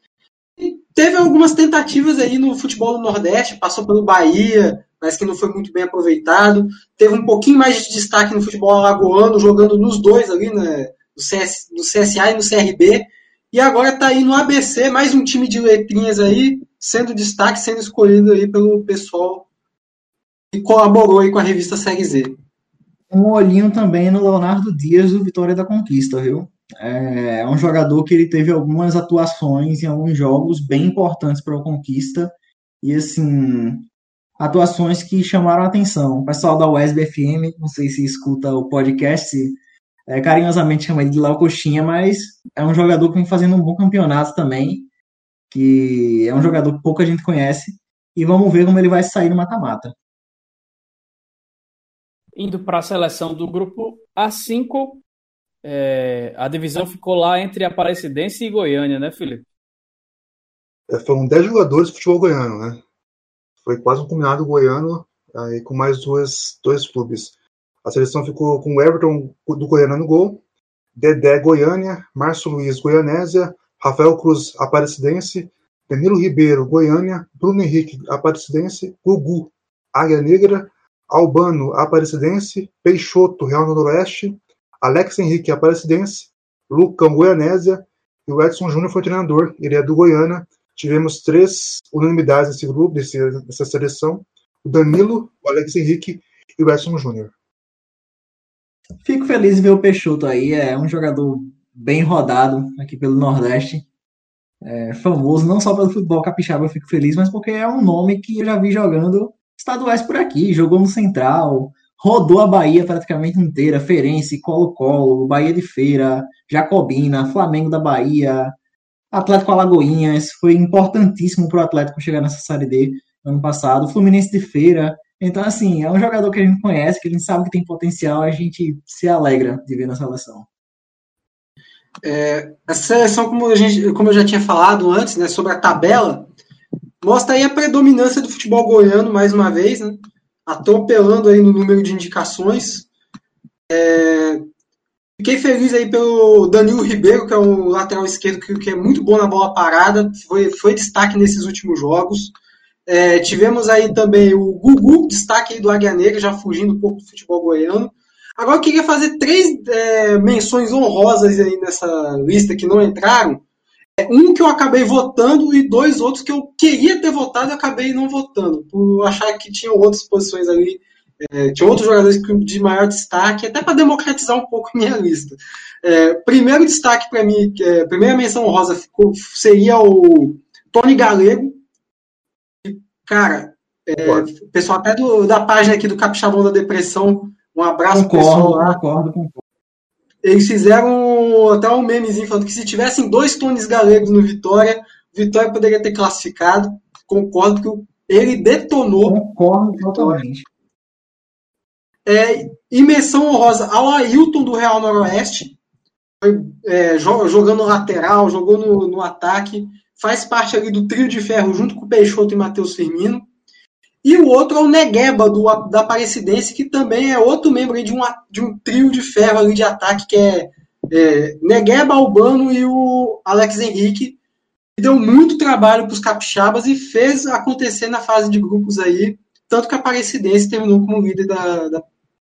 E teve algumas tentativas aí no futebol do Nordeste, passou pelo Bahia, mas que não foi muito bem aproveitado. Teve um pouquinho mais de destaque no futebol alagoano, jogando nos dois ali, né, no, CS, no CSA e no CRB. E agora está aí no ABC, mais um time de letrinhas aí, sendo destaque, sendo escolhido aí pelo pessoal que colaborou aí com a revista Série Z. Um olhinho também no Leonardo Dias do Vitória da Conquista, viu? É, é um jogador que ele teve algumas atuações em alguns jogos bem importantes para a Conquista. E assim, atuações que chamaram a atenção. O pessoal da USB FM, não sei se escuta o podcast, é, carinhosamente chama ele de Léo Coxinha, mas é um jogador que vem fazendo um bom campeonato também, que é um jogador que pouca gente conhece, e vamos ver como ele vai sair no mata-mata. Indo para a seleção do grupo A5, é, a divisão ficou lá entre Aparecidense e Goiânia, né, Felipe? É, foram 10 jogadores de futebol goiano, né? Foi quase um combinado goiano aí, com mais duas, dois clubes. A seleção ficou com Everton do Goiânia no gol, Dedé Goiânia, Márcio Luiz Goianésia, Rafael Cruz Aparecidense, Danilo Ribeiro Goiânia, Bruno Henrique Aparecidense, Gugu Águia Negra, Albano Aparecidense, Peixoto Real Noroeste, Alex Henrique Aparecidense, Lucão Goianésia e o Edson Júnior foi treinador, ele é do Goiânia, tivemos três unanimidades nesse grupo, desse, dessa seleção: o Danilo, o Alex Henrique e o Edson Júnior. Fico feliz de ver o Peixoto aí, é um jogador bem rodado aqui pelo Nordeste. É, famoso não só pelo futebol capixaba, eu fico feliz, mas porque é um nome que eu já vi jogando estaduais por aqui, jogou no Central, rodou a Bahia praticamente inteira, Ferense, Colo-Colo, Bahia de Feira, Jacobina, Flamengo da Bahia, Atlético Alagoinhas foi importantíssimo para o Atlético chegar nessa Série D ano passado. Fluminense de Feira. Então, assim, é um jogador que a gente conhece, que a gente sabe que tem potencial, a gente se alegra de ver na seleção. É, essa seleção, como, a gente, como eu já tinha falado antes, né, sobre a tabela, mostra aí a predominância do futebol goiano, mais uma vez, né, atropelando aí no número de indicações. É, Fiquei feliz aí pelo Danilo Ribeiro, que é um lateral esquerdo que, é muito bom na bola parada, foi, foi destaque nesses últimos jogos. É, tivemos aí também o Gugu, destaque aí do Águia Negra, já fugindo um pouco do futebol goiano. Agora eu queria fazer três é, menções honrosas aí nessa lista que não entraram. É, um que eu acabei votando e dois outros que eu queria ter votado e acabei não votando, por achar que tinham outras posições ali é, tinha outros jogadores de maior destaque, até para democratizar um pouco a minha lista. É, primeiro destaque para mim, é, primeira menção rosa ficou, seria o Tony Galego. Cara, é, pessoal até do, da página aqui do Capixabão da Depressão, um abraço concordo, pessoal lá. Concordo, concordo. Eles fizeram até um memezinho falando que se tivessem dois Tones Galegos no Vitória, Vitória poderia ter classificado. Concordo que ele detonou. Concordo totalmente. É, menção honrosa ao Ailton do Real Noroeste, é, jogando lateral, jogou no, no, ataque, faz parte ali do trio de ferro junto com o Peixoto e Matheus Firmino. E o outro é o Negueba do, da Aparecidense, que também é outro membro de, um, de um trio de ferro ali de ataque, que é, é Negueba, Albano e o Alex Henrique. Deu muito trabalho para os capixabas e fez acontecer na fase de grupos aí, tanto que a Aparecidense terminou como líder da, da